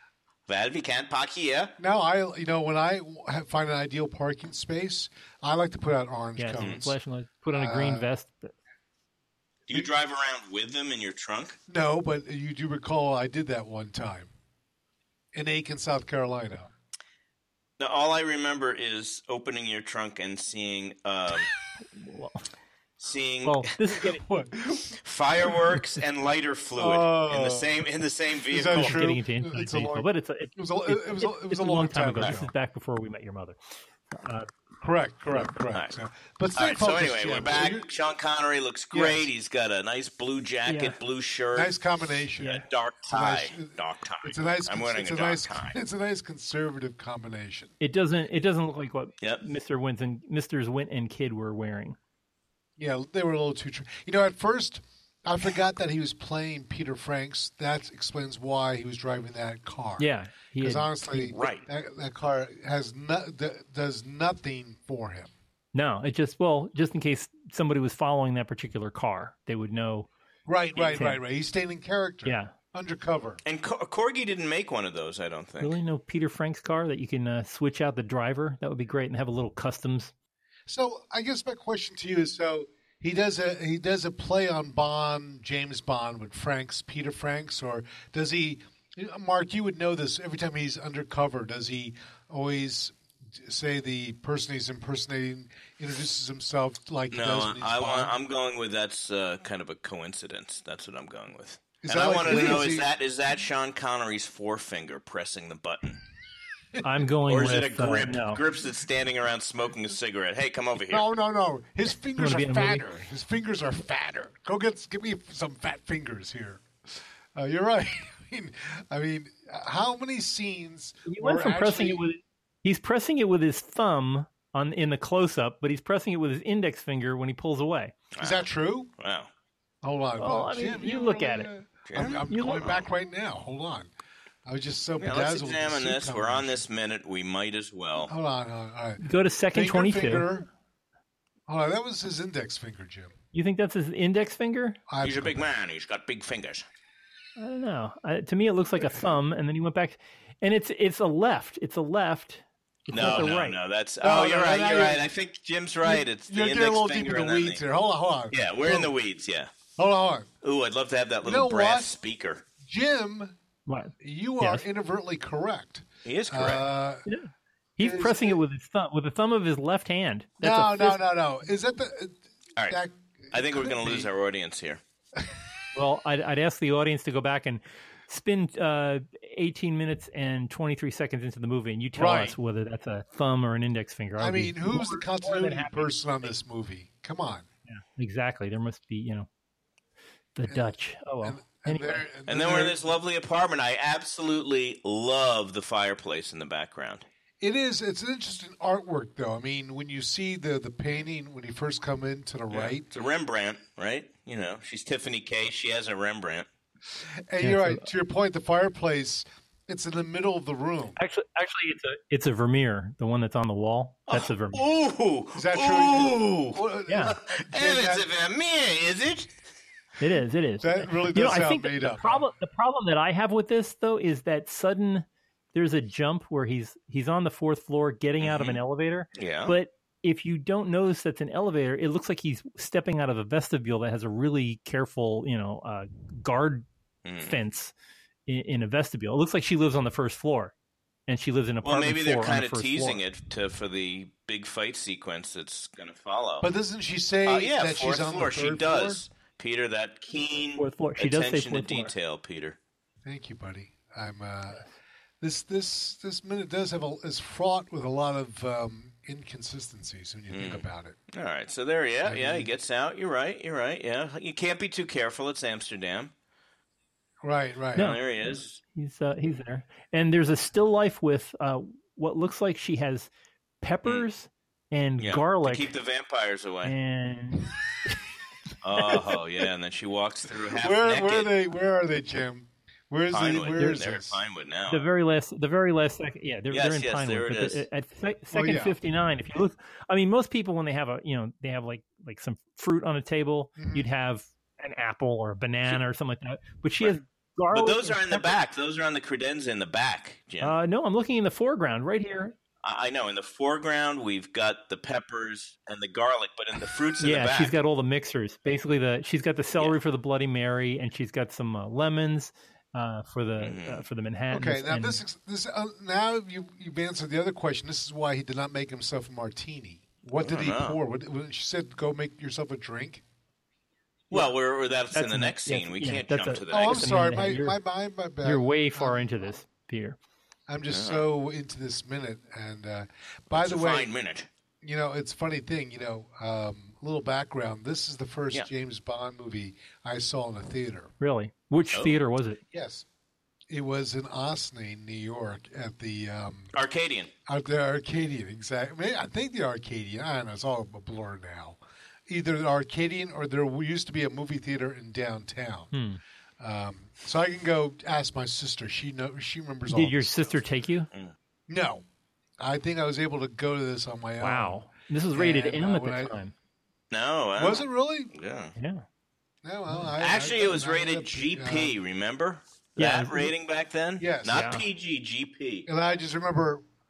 Well, we can't park here. Now I, you know, when I ha- find an ideal parking space, I like to put out orange Yeah, cones. flashing lights, put on a green Uh, vest. Do you drive around with them in your trunk? No, but you do recall I did that one time in Aiken, South Carolina. No, all I remember is opening your trunk and seeing um, Well, seeing well, this is getting, What? fireworks and lighter fluid in Oh. the same in the same Is vehicle. that well, true? getting into inside It's a baseball, long- but it's a, it, It was a, it was a, it was it's a long time ago. This is back before we met your mother. Correct, correct, correct. All right. But stay All right, so focused, anyway, Jim. we're back. Sean Connery looks great. He's got a nice blue jacket, Yeah. blue shirt, Nice combination. Yeah. dark a tie, nice- dark tie. It's a nice. I'm wearing it's a, a, dark nice. tie. It's a nice conservative combination. It doesn't. It doesn't look like what Yep. Mr. Winton, Mr.'s Wint and Kid were wearing. Yeah, they were a little too. Tr- you know, at first, I forgot that he was playing Peter Franks. That explains why he was driving that car. Yeah, he because had- honestly, Right. that, that car has no, d- does nothing for him. no. It just well, just in case somebody was following that particular car, they would know. Right, right, It's him. right, right. He's staying in character. Yeah, undercover. And Cor- Corgi didn't make one of those, I don't think. really, no Peter Frank's car that you can uh, switch out the driver. That would be great, and have a little customs. So I guess my question to you is: so he does a he does a play on Bond, James Bond with Franks, Peter Franks, or does he? Mark, you would know this. Every time he's undercover, does he always say the person he's impersonating introduces himself like he does No, when he's I, Bond? want, I'm going with that's uh, kind of a coincidence. That's what I'm going with. Is and that I like- wanted to know is is he- that is that Sean Connery's forefinger pressing the button, I'm going. or is with, it a uh, grip? no. Grips that's standing around smoking a cigarette. Hey, come over here. No, no, no. His fingers wanna be are in a movie? fatter. His fingers are fatter. Go get give me some fat fingers here. Uh, you're right. I mean, I mean, how many scenes? He went were from pressing it actually- with. He's pressing it with his thumb on in the close up, but he's pressing it with his index finger when he pulls away. Is that true? Wow. Hold on. Well, hold on. I mean, Jim, you look at really, it. uh, I'm, I'm You going look- back right now. Hold on. I was just so Yeah, bedazzled. let's with the examine suit this. We're on combination. Oh, this minute. We might as well. Hold on. Hold on. All right. Go to second Finger, twenty-two. Finger. Hold on. That was his index finger, Jim. You think that's his index finger? I have He's to a go big back. man. He's got big fingers. I don't know. I, to me, it looks like a thumb, and then he went back, and it's it's a left. It's a left. It's No, not the no, right. no. That's No, oh, you're no, right. no, You're no, right. you- I think Jim's right. It's the You're getting a little index deep finger in and the then weeds the- here. Hold on. Hold on. Yeah, we're in the weeds. Yeah. Hold on. Hold on. Ooh, I'd love to have that You little know brass what? speaker. Jim What? You are Yes. inadvertently correct. He is correct. Uh, Yeah. He's Is- pressing it with his thumb, with the thumb of his left hand. That's no, a no, fist- no, no. Is that the? uh, All right. That, I think we're could going to be. lose our audience here. Well, I'd, I'd ask the audience to go back and spin uh, 18 minutes and 23 seconds into the movie, and you tell Right. us whether that's a thumb or an index finger. I I'd be mean, who's the more- more continuity than happy. person on this movie? Come on. Exactly. There must be, you know, the Dutch. Oh, well. And, and Anyway. there- And then we're in there- this lovely apartment. I absolutely love the fireplace in the background. It is. It's an interesting artwork, though. I mean, when you see the the painting when you first come in to the right, It's a Rembrandt, right? You know, she's Tiffany K. She has a Rembrandt. and Yeah, you're it's a- right. To your point, the fireplace. It's in the middle of the room. Actually, actually, it's a it's a Vermeer, the one that's on the wall. Oh, That's a Vermeer. Ooh, Is that ooh. true? Well, Yeah, And it's a Vermeer, is it? it is. It is. That really does you know, sound I think made the, up. The problem, the problem that I have with this though is that sudden there's a jump where he's he's on the fourth floor getting out of Mhm. an elevator, Yeah. but if you don't notice that's an elevator, it looks like he's stepping out of a vestibule that has a really careful, you know, uh, guard Mm. fence in, in a vestibule. It looks like she lives on the first floor, and she lives in Well, apartment. maybe they're kind of teasing it to, for the big fight sequence that's going to follow. But doesn't she say Uh, yeah, that fourth she's on floor. the third she does, Peter. That keen Fourth floor. She does say attention to fourth floor. detail, Peter. floor? Thank you, buddy. I'm. Uh, this this this minute does have a, is fraught with a lot of um, inconsistencies when you think Hmm. about it. All right, so there, yeah, yeah, he gets out. You're right, you're right, yeah. You can't be too careful. It's Amsterdam. Right, right. No. There he is. He's uh, he's there, and there's a still life with uh, what looks like she has peppers and Mm. Yeah, garlic to keep the vampires away. and Oh, yeah, and then she walks through half Where naked. where are they? Where are they, Jim? Where's the Pinewood. where is They're in this? Pinewood now. the very last the very last second yeah they're, Yes, they're in yes, Pinewood there it but the- is. at sec- second yeah. 59 if you look I mean most people when they have a you know they have like like some fruit on a table Mhm. you'd have an apple or a banana or something like that but she Right. has garlic but those and are in the pepper- back. Those are on the credenza in the back, Jim. Oh, uh, no I'm looking in the foreground right here I I know. In the foreground, we've got the peppers and the garlic, but in the fruits in yeah the back, she's got all the mixers basically the she's got the celery for the Bloody Mary and she's got some uh, lemons uh, for the uh, Mhm. for the Manhattan Okay, now this ex- this uh, now you you've answered the other question. This is why he did not make himself a martini. What did I he know. pour? What, what, she said, "Go make yourself a drink." well, we're, we're- that's, That's in the in next the- yeah, scene. we yeah, can't that's jump a- to the Oh, I'm next. mean, sorry, my, you're- my my my bad. you're way far into this Peter I'm just so into this minute. And uh, by it's the a way, fine minute. you know, it's a funny thing. You know, um, little background. This is the first Yeah. James Bond movie I saw in a theater. really which Oh. theater was it Yes, it was in Osney, New York, at the um, Arcadian. Out the Arcadian, exactly. I think the Arcadian. I don't know. It's all a blur now. Either the Arcadian or there used to be a movie theater in downtown. Hmm. Um, so I can go ask my sister. She knows. She remembers all. did your this. sister take you No, I think I was able to go to this on my own. Wow. Oh. This was rated And, M uh, at the when I- time. No, I don't- Was it really? Yeah. Yeah. No. Well, I, Actually, I- it was I- I- rated uh, GP. Remember Yeah. that rating back then? Yes. Not Yeah. PG, GP. uh, and I just remember